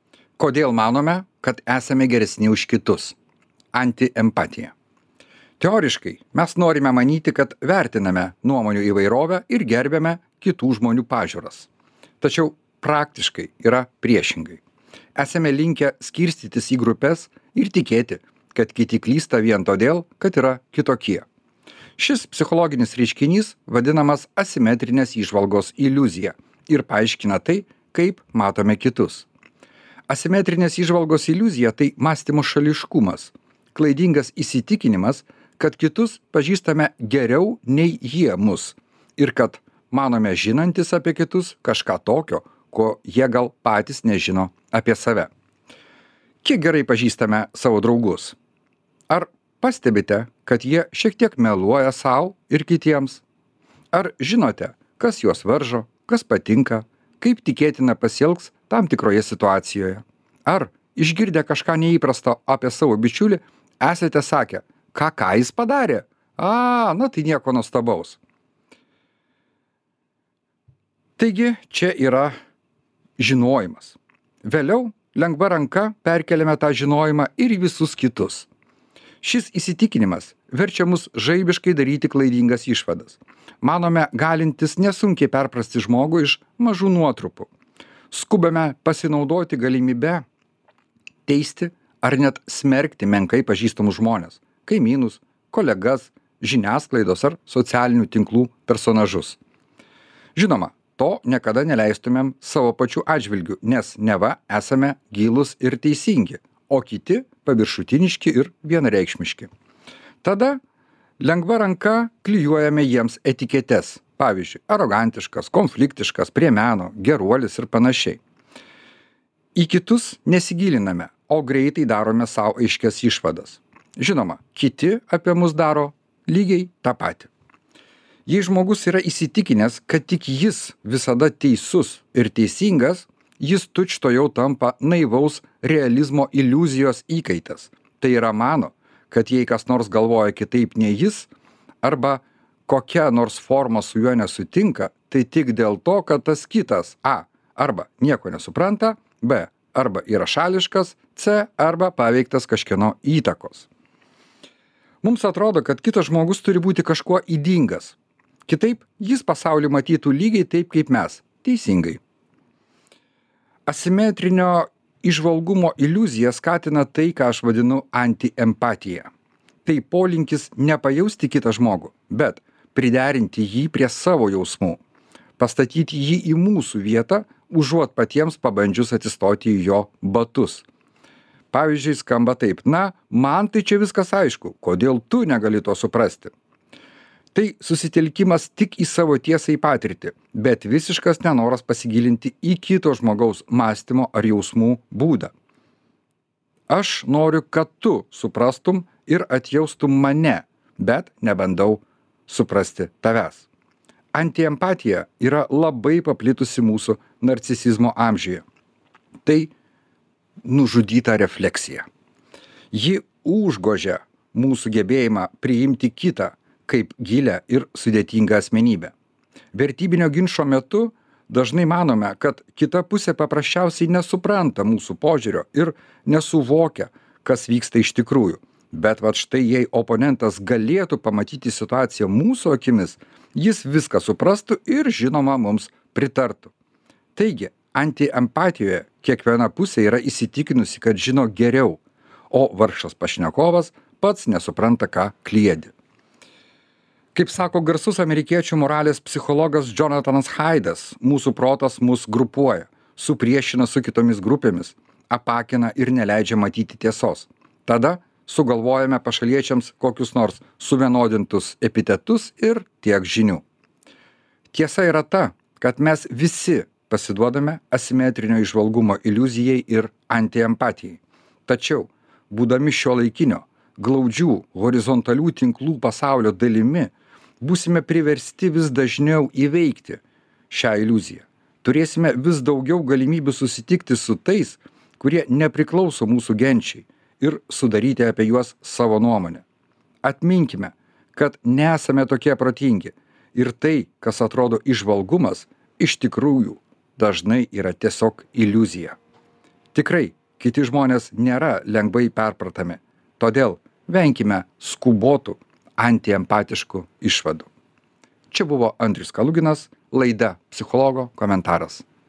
Kodėl manome, kad esame geresni už kitus? Antiempatija. Teoriškai mes norime manyti, kad vertiname nuomonių įvairovę ir gerbėme kitų žmonių pažiūras. Tačiau praktiškai yra priešingai. Esame linkę skirstytis į grupės ir tikėti, kad kiti klysta vien todėl, kad yra kitokie šis psichologinis reiškinys vadinamas asimetrinės įžvalgos iliuzija ir paaiškina tai kaip matome kitus. Asimetrinės įžvalgos iliuzija tai mąstymo šališkumas klaidingas įsitikinimas kad kitus pažįstame geriau nei jie mus ir kad manome žinantys apie kitus kažką tokio ko jie gal patys nežino apie save. Kiek gerai pažįstame savo draugus? Ar pastebite kad jie šiek tiek meluoja sau ir kitiems? Ar žinote kas juos varžo kas patinka kaip tikėtina pasielgs tam tikroje situacijoje? Ar išgirdę kažką neįprasto apie savo bičiulį esate sakę ką ką jis padarė? A na tai nieko nuostabaus. Taigi čia yra žinojimas. Vėliau lengva ranka perkeliame tą žinojimą ir į visus kitus šis įsitikinimas verčia mus žaibiškai daryti klaidingas išvadas. Manome galintys nesunkiai perprasti žmogų iš mažų nuotrupų. Skubame pasinaudoti galimybe teisti ar net smerkti menkai pažįstamus žmones kaimynus kolegas žiniasklaidos ar socialinių tinklų personažus. Žinoma to niekada neleistumėm savo pačių atžvilgiu nes neva esame gilūs ir teisingi o kiti paviršutiniški ir vienareikšmiški. Tada lengva ranka klyjuojame jiems etiketes. Pavyzdžiui, arogantiškas, konfliktiškas, prie meno, geruolis ir panašiai. Į kitus nesigiliname, o greitai darome savo aiškias išvadas. Žinoma, kiti apie mus daro lygiai tą patį. Jei žmogus yra įsitikinęs, kad tik jis visada teisus ir teisingas, jis tučtuojau tampa naivaus realizmo iliuzijos įkaitas. Tai yra mano kad jei kas nors galvoja kitaip nei jis arba kokia nors forma su juo nesutinka tai tik dėl to kad tas kitas a arba nieko nesupranta b arba yra šališkas c arba paveiktas kažkieno įtakos. Mums atrodo kad kitas žmogus turi būti kažkuo ydingas. Kitaip jis pasaulį matytų lygiai taip kaip mes teisingai asimetrinio įžvalgumo iliuzija skatina tai ką aš vadinu antiempatija. Tai polinkis nepajausti kitą žmogų bet priderinti jį prie savo jausmų. Pastatyti jį į mūsų vietą užuot patiems pabandžius atsistoti į jo batus. Pavyzdžiui skamba taip na man tai čia viskas aišku kodėl tu negali to suprasti tai susitelkimas tik į savo tiesą į patirtį bet visiškas nenoras pasigilinti į kito žmogaus mąstymo ar jausmų būdą. Aš noriu kad tu suprastum ir atjaustum mane bet nebandau suprasti tavęs. Antiempatija yra labai paplitusi mūsų narcisizmo amžiuje. Tai nužudyta refleksija. Ji užgožia mūsų gebėjimą priimti kitą kaip gilią ir sudėtingą asmenybę. Vertybinio ginčo metu dažnai manome kad kita pusė paprasčiausiai nesupranta mūsų požiūrio ir nesuvokia kas vyksta iš tikrųjų. Bet vat štai jei oponentas galėtų pamatyti situaciją mūsų akimis jis viską suprastų ir žinoma mums pritartų. Taigi antiempatijoje kiekviena pusė yra įsitikinusi kad žino geriau o vargšas pašnekovas pats nesupranta ką kliedi kaip sako garsus amerikiečių moralės psichologas džonatanas haidas mūsų protas mus grupuoja supriešina su kitomis grupėmis apakina ir neleidžia matyti tiesos. Tada sugalvojame pašaliečiams kokius nors suvienodintus epitetus ir tiek žinių. Tiesa yra ta kad mes visi pasiduodame asimetrinio įžvalgumo iliuzijai ir antiempatijai. Tačiau būdami šiuolaikinio glaudžių horizontalių tinklų pasaulio dalimi būsime priversti vis dažniau įveikti šią iliuziją. Turėsime vis daugiau galimybių susitikti su tais kurie nepriklauso mūsų genčiai ir sudaryti apie juos savo nuomonę. Atminkime kad nesame tokie protingi ir tai kas atrodo įžvalgumas iš tikrųjų dažnai yra tiesiog iliuzija. Tikrai kiti žmonės nėra lengvai perpratami. Todėl venkime skubotų antiempatiškų išvadų. Čia buvo andrius kaluginas laida psichologo komentaras.